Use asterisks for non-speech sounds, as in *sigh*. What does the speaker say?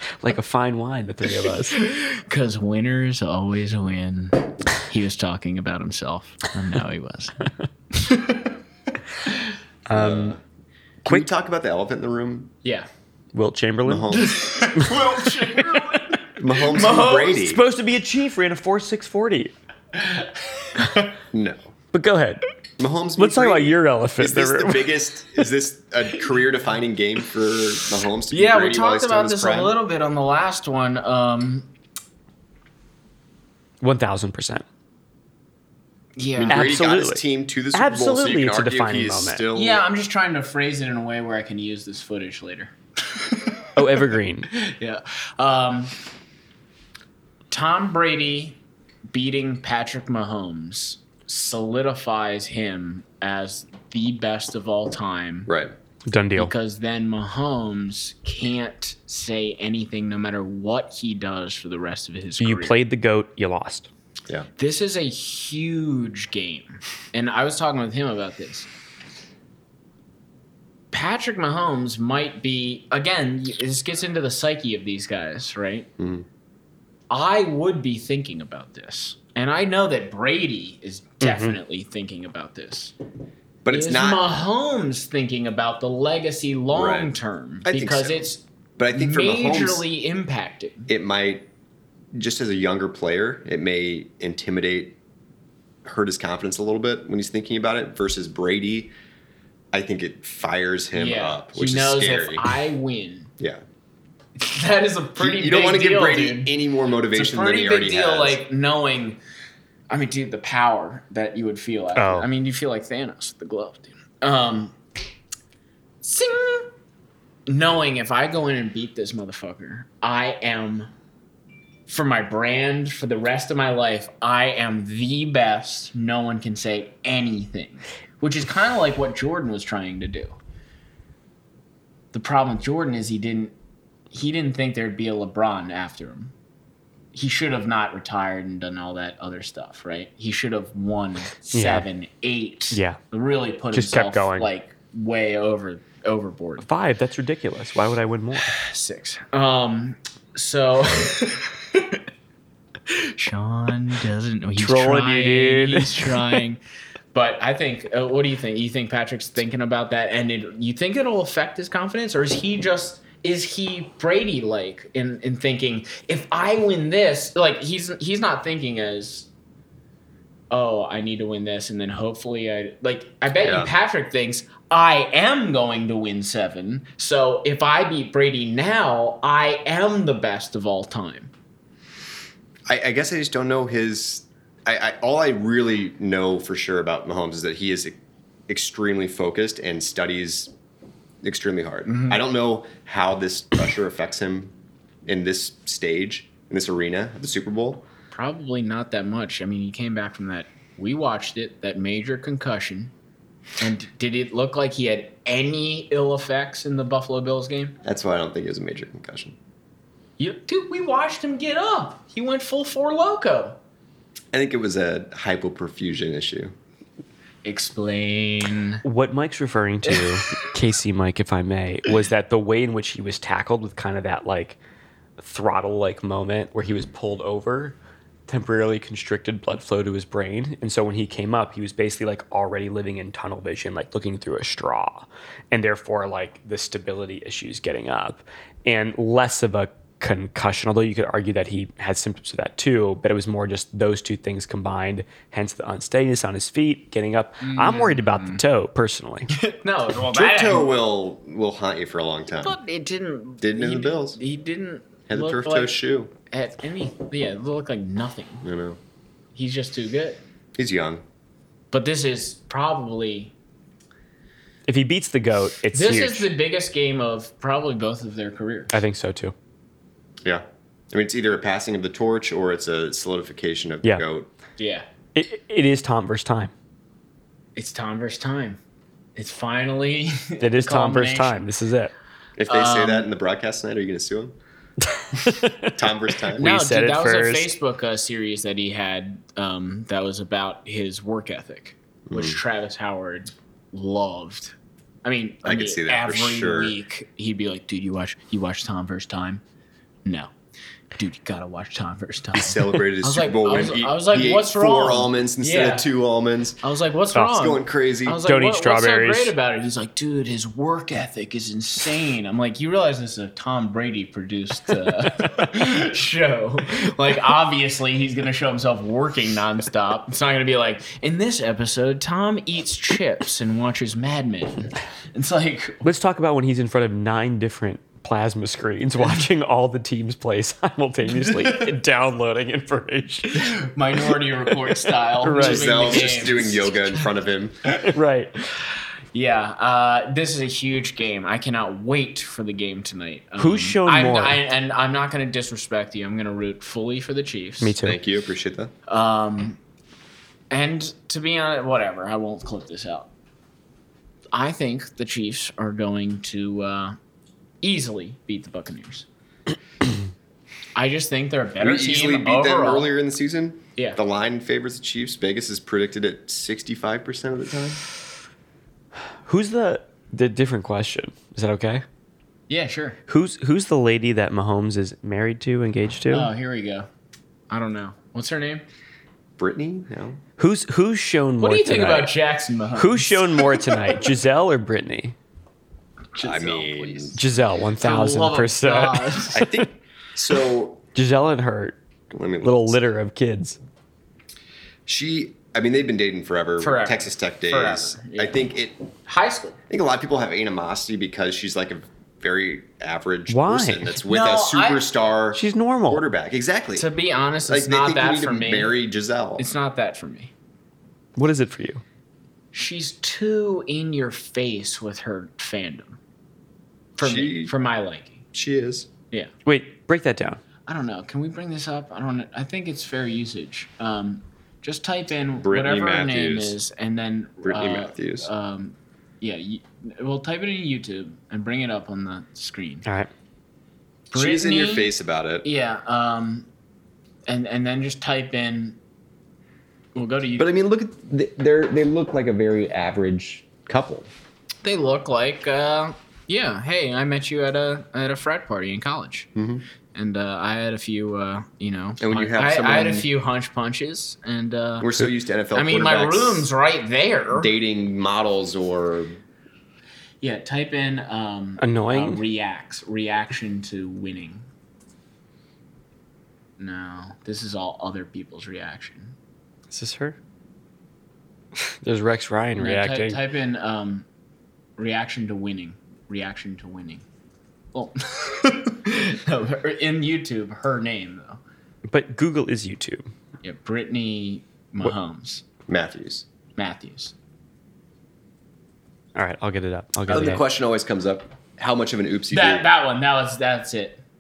like a fine wine. The three of us. Because winners always win. He was talking about himself. And now he *laughs* was. Can we talk about the elephant in *laughs* the room? Yeah. Wilt Chamberlain. Mahomes. Mahomes, and Brady. Supposed to be a Chief, ran a four six forty. no. But go ahead. Mahomes. and Let's talk about Brady. your elephant. Is this There- the biggest? Is this a career-defining game for Mahomes? To be Yeah, we Brady while talked he's still in about his this prime? a little bit on the last one. Um, One thousand percent. yeah. ab- Brady got his Absolutely. team to the Super Bowl, so Absolutely, you can it's a argue defining he's moment. still Yeah, I'm just trying to phrase it in a way where I can use this footage later. Oh, *laughs* evergreen. Yeah. Um, Tom Brady beating Patrick Mahomes solidifies him as the best of all time. right. Done deal. Because then Mahomes can't say anything no matter what he does for the rest of his You career. played the goat. You lost. Yeah. this is a huge game. And I was talking with him about this. Patrick Mahomes might be, again, this gets into the psyche of these guys, right? I would be thinking about this. And I know that Brady is definitely thinking about this. But it's is not. Mahomes thinking about the legacy long Right. term I think because so. it's But I think for Mahomes, majorly impacted. it might just as a younger player, it may intimidate, hurt his confidence a little bit when he's thinking about it. Versus Brady, I think it fires him yeah, up, which he knows is scary. if I win, *laughs* yeah, that is a pretty. you, you don't big want to give deal, Brady dude. any more It's a motivation than pretty he big already deal, has. like knowing. I mean, dude, the power that you would feel. After. Oh. I mean, you feel like Thanos with the glove, dude. Um, sing. Knowing if I go in and beat this motherfucker, I am for my brand for the rest of my life. I am the best. No one can say anything, which is kind of like what Jordan was trying to do. The problem with Jordan is he didn't he didn't think there'd be a LeBron after him. He should have not retired and done all that other stuff, right? He should have won seven, eight. Yeah. Really put Just himself kept going. like way over overboard. Five. That's ridiculous. Why would I win more? Six. Um *laughs* so Sean doesn't he's Trolling you, trying, dude. He's trying. But I think uh, what do you think? You think Patrick's thinking about that and it, you think it'll affect his confidence or is he just is he Brady like in in thinking if I win this like he's he's not thinking as oh, I need to win this, and then hopefully I like. I bet Yeah. you Patrick thinks I am going to win seven. So if I beat Brady now, I am the best of all time. I, I guess I just don't know his. I, I all I really know for sure about Mahomes is that he is extremely focused and studies extremely hard. Mm-hmm. I don't know how this pressure affects him in this stage, in this arena, of the Super Bowl. Probably not that much. I mean, he came back from that. We watched it. That major concussion. And did it look like he had any ill effects in the Buffalo Bills game? That's why I don't think it was a major concussion. You, dude, we watched him get up. He went full four loco. I think it was a hypoperfusion issue. Explain. What Mike's referring *laughs* to, Casey Mike, if I may, was that the way in which he was tackled with kind of that like throttle like moment where he was pulled over temporarily constricted blood flow to his brain and so when he came up he was basically like already living in tunnel vision like looking through a straw and therefore like the stability issues getting up and less of a concussion although you could argue that he had symptoms of that too but it was more just those two things combined hence the unsteadiness on his feet getting up i'm worried about Mm. the toe *laughs* personally No, well, Your that- toe will will haunt you for a long time. But it didn't. Didn't in he the di- Bills. He didn't. Had a look turf toe like- shoe. At any, yeah, it looked like nothing. I know. He's just too good. He's young. But this is probably if he beats the goat it's this huge is the biggest game of probably both of their careers. i think so too Yeah. I mean, it's either a passing of the torch or it's a solidification of the Yeah. goat. Yeah, it, it is tom versus time it's Tom versus time. It's finally It is Tom versus *laughs* culmination. time. This is it. If they say Um, *laughs* that in the broadcast tonight, are you going to sue him? Time versus time. no, said dude, it that was first. a Facebook uh, series that he had um, that was about his work ethic, which Hmm. Travis Howard loved. I mean, I could see that for every sure. week he'd be like, "Dude, you watch you watch Tom First Time?" No, dude, you gotta watch Tom First Time. Celebrated I his was Super like- Bowl I win. was- He- I was like, he ate what's wrong? Four almonds instead Yeah. of two almonds. I was like, "What's Tom's wrong?" It's going crazy. I was Don't eat like, "What- strawberries." What's so great about it? He's like, dude, his work ethic is insane. I'm like, you realize this is a Tom Brady produced uh, *laughs* show? Like, obviously, he's gonna show himself working nonstop. It's not gonna be like in this episode, Tom eats chips and watches Mad Men. It's like, Let's talk about when he's in front of nine different plasma screens *laughs* watching all the teams play *laughs* *laughs* simultaneously and downloading information. Minority Report style. *laughs* Right. moving the Giselle's just games. doing yoga in front of him. right. Yeah, uh, this is a huge game. I cannot wait for the game tonight. Um, Who's shown I'm, more? I, and I'm not going to disrespect you. I'm going to root fully for the Chiefs. Me too. Thank you. Appreciate that. Um, and to be honest, whatever. I won't clip this out. I think the Chiefs are going to uh, easily beat the Buccaneers. I just think they're a better We team easily beat them overall. earlier in the season. Yeah. The line favors the Chiefs. Vegas is predicted at 65% of the time. Who's the the different question? Is that okay? Yeah, sure. Who's who's the lady that Mahomes is married to, engaged to? Oh, here we go. I don't know. What's her name? Brittany? No. who's who's shown What more do you think tonight? about Jackson Mahomes? Who's shown *laughs* more tonight, Giselle or Brittany? I Giselle, mean, please. Giselle, one thousand percent. I think so. *laughs* Giselle and her Let me little litter of kids. She, I mean, they've been dating forever. Forever. Texas Tech days. Forever, yeah. I think it. *laughs* High school. I think a lot of people have animosity because she's like a very average Why? person that's with No, a I- superstar. She's normal. quarterback. Exactly. To be honest, like it's they not think you that need for to me. marry Giselle. It's not that for me. What is it for you? She's too in your face with her fandom. For me, She- for my liking. she is. Yeah. Wait, break that down. I don't know. Can we bring this up? I don't. I think it's fair usage. Um, just type in Brittany whatever her name Matthews. is, and then Brittany uh, Matthews. Um, yeah. You, well, type it in YouTube and bring it up on the screen. All right. She's in your Brittany- E- face about it. Yeah. Um, and and then just type in. We'll go to YouTube. But I mean, look at they're they look like a very average couple. they look like uh, yeah hey i met you at a at a frat party in college mm-hmm. and uh, i had a few uh, you know And when you have I, I had a someone- few hunch punches and uh, We're so used to NFL. i mean my quarterbacks room's right there dating models or yeah type in um, Annoying? uh, reacts reaction to winning no this is all other people's reaction Is this her? *laughs* There's Rex Ryan Yeah, ty- reacting. type in um, reaction to winning. Reaction to winning. Well, *laughs* no, her- in YouTube, her name though. But Google is YouTube. Yeah, Brittany Mahomes Matthews. Matthews. All right, I'll get it up. I'll get Uh, it the up. question always comes up: How much of an oopsie? That baby- that one. That was that's it.